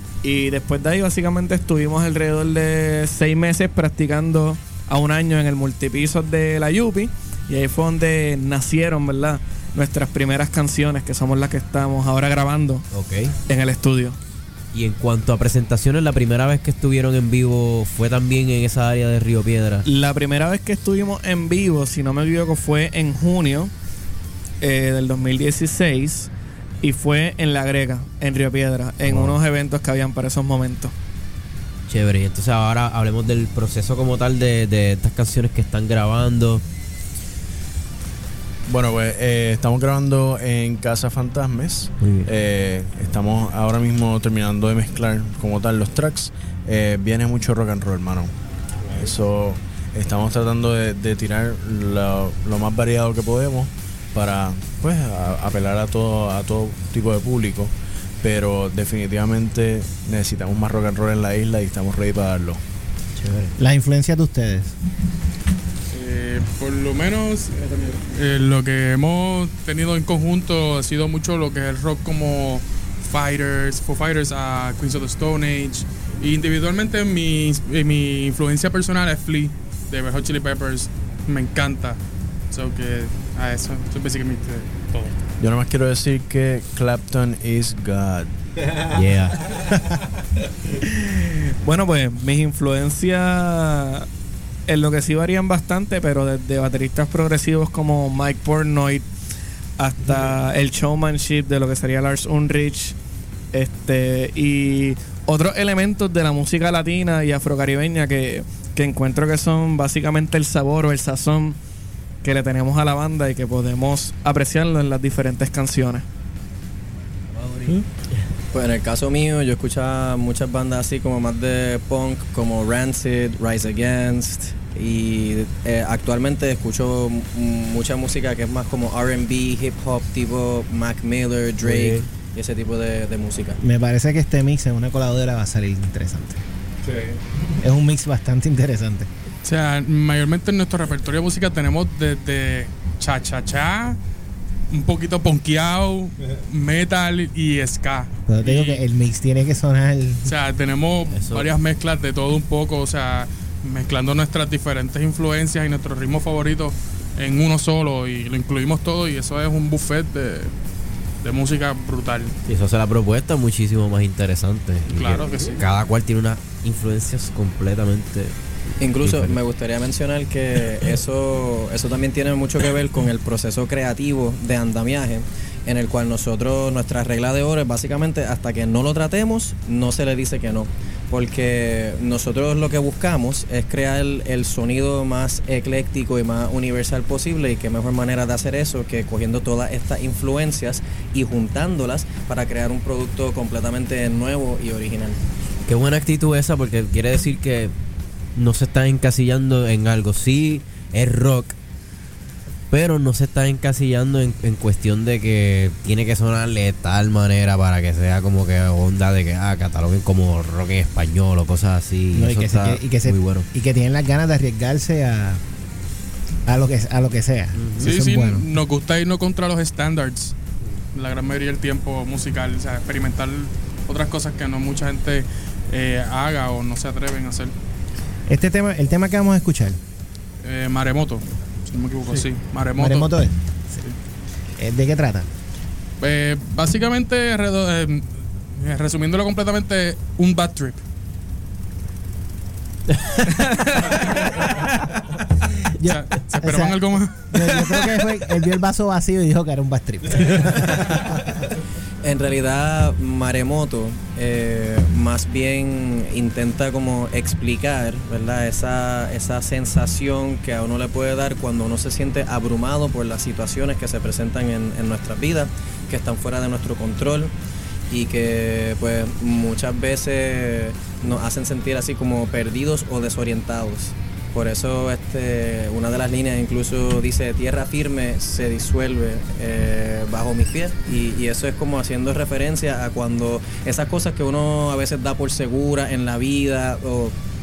Y después de ahí básicamente estuvimos alrededor de seis meses practicando a un año en el multipiso de la Yupi. Y ahí fue donde nacieron, ¿verdad? Nuestras primeras canciones, que somos las que estamos ahora grabando Ok. en el estudio. Y en cuanto a presentaciones, la primera vez que estuvieron en vivo fue también en esa área de Río Piedra. La primera vez que estuvimos en vivo, si no me equivoco, fue en junio eh, del 2016 y fue en La Greca, en Río Piedra, en Wow. unos eventos que habían para esos momentos. Chévere. Y entonces ahora hablemos del proceso como tal de, de estas canciones que están grabando. Bueno, pues eh, estamos grabando en Casa Fantasmes. Eh, estamos ahora mismo terminando de mezclar como tal los tracks. Eh, viene mucho rock and roll, hermano. Eso estamos tratando de, de tirar lo, lo más variado que podemos para pues a- apelar a todo a todo tipo de público. Pero definitivamente necesitamos más rock and roll en la isla y estamos ready para darlo. Las influencias de ustedes. Eh, por lo menos eh, lo que hemos tenido en conjunto ha sido mucho lo que es el rock como Fighters, Foo Fighters, a Queens of the Stone Age. Y individualmente mi, eh, mi influencia personal es Flea de Red Hot Chili Peppers. Me encanta. So que a eso, eso es básicamente todo. Yo nomás quiero decir que Clapton is God. Yeah. Bueno, pues mis influencias en lo que sí varían bastante, pero desde bateristas progresivos como Mike Portnoy hasta el showmanship de lo que sería Lars Ulrich este y otros elementos de la música latina y afrocaribeña que, que encuentro que son básicamente el sabor o el sazón que le tenemos a la banda y que podemos apreciarlo en las diferentes canciones. Pues en el caso mío, yo escuchaba muchas bandas así como más de punk, como Rancid, Rise Against. Y eh, actualmente escucho mucha música que es más como RB, hip hop, tipo Mac Miller, Drake, y ese tipo de, de música. Me parece que este mix en una coladora va a salir interesante. Es un mix bastante interesante. O sea, mayormente en nuestro repertorio de música tenemos desde cha-cha-cha, un poquito ponkeado, metal y ska. Pero te digo que el mix tiene que sonar. O sea, tenemos varias mezclas de todo un poco, o sea, mezclando nuestras diferentes influencias y nuestros ritmos favoritos en uno solo y lo incluimos todo y eso es un buffet de, de música brutal. Y eso hace la propuesta muchísimo más interesante. Claro que sí. Cada cual tiene unas influencias completamente. Incluso me gustaría mencionar que eso, eso también tiene mucho que ver con el proceso creativo de andamiaje en el cual nosotros, nuestra regla de oro es básicamente hasta que no lo tratemos, no se le dice que no. Porque nosotros lo que buscamos es crear el, el sonido más ecléctico y más universal posible y qué mejor manera de hacer eso que cogiendo todas estas influencias y juntándolas para crear un producto completamente nuevo y original. Qué buena actitud esa porque quiere decir que no se está encasillando en algo. Sí, es rock, pero no se está encasillando en, en cuestión de que tiene que sonarle de tal manera para que sea como que onda de que ah, cataloguen como rock en español o cosas así. No, y, que se- está que- y que se- muy bueno. y que tienen las ganas de arriesgarse a, a, lo, que, a lo que sea. Sí, Eso sí, bueno. nos gusta irnos contra los standards la gran mayoría del tiempo musical, o sea, experimentar otras cosas que no mucha gente eh, haga o no se atreven a hacer. Este tema, el tema que vamos a escuchar, Eh, Maremoto, si no me equivoco, sí. Maremoto. Maremoto es. Eh, ¿De qué trata? Eh, básicamente, eh, eh, resumiéndolo completamente, un bad trip. Yo- O sea, ¿Se esperaban o sea, algo más? Yo, yo creo que fue, él vio el vaso vacío y dijo que era un bad trip. En realidad, Maremoto eh, más bien intenta como explicar, ¿verdad? Esa, esa sensación que a uno le puede dar cuando uno se siente abrumado por las situaciones que se presentan en, en nuestras vidas, que están fuera de nuestro control y que pues muchas veces nos hacen sentir así como perdidos o desorientados. Por eso este, una de las líneas incluso dice tierra firme se disuelve eh, bajo mis pies y, eso es como haciendo referencia a cuando esas cosas que uno a veces da por segura en la vida o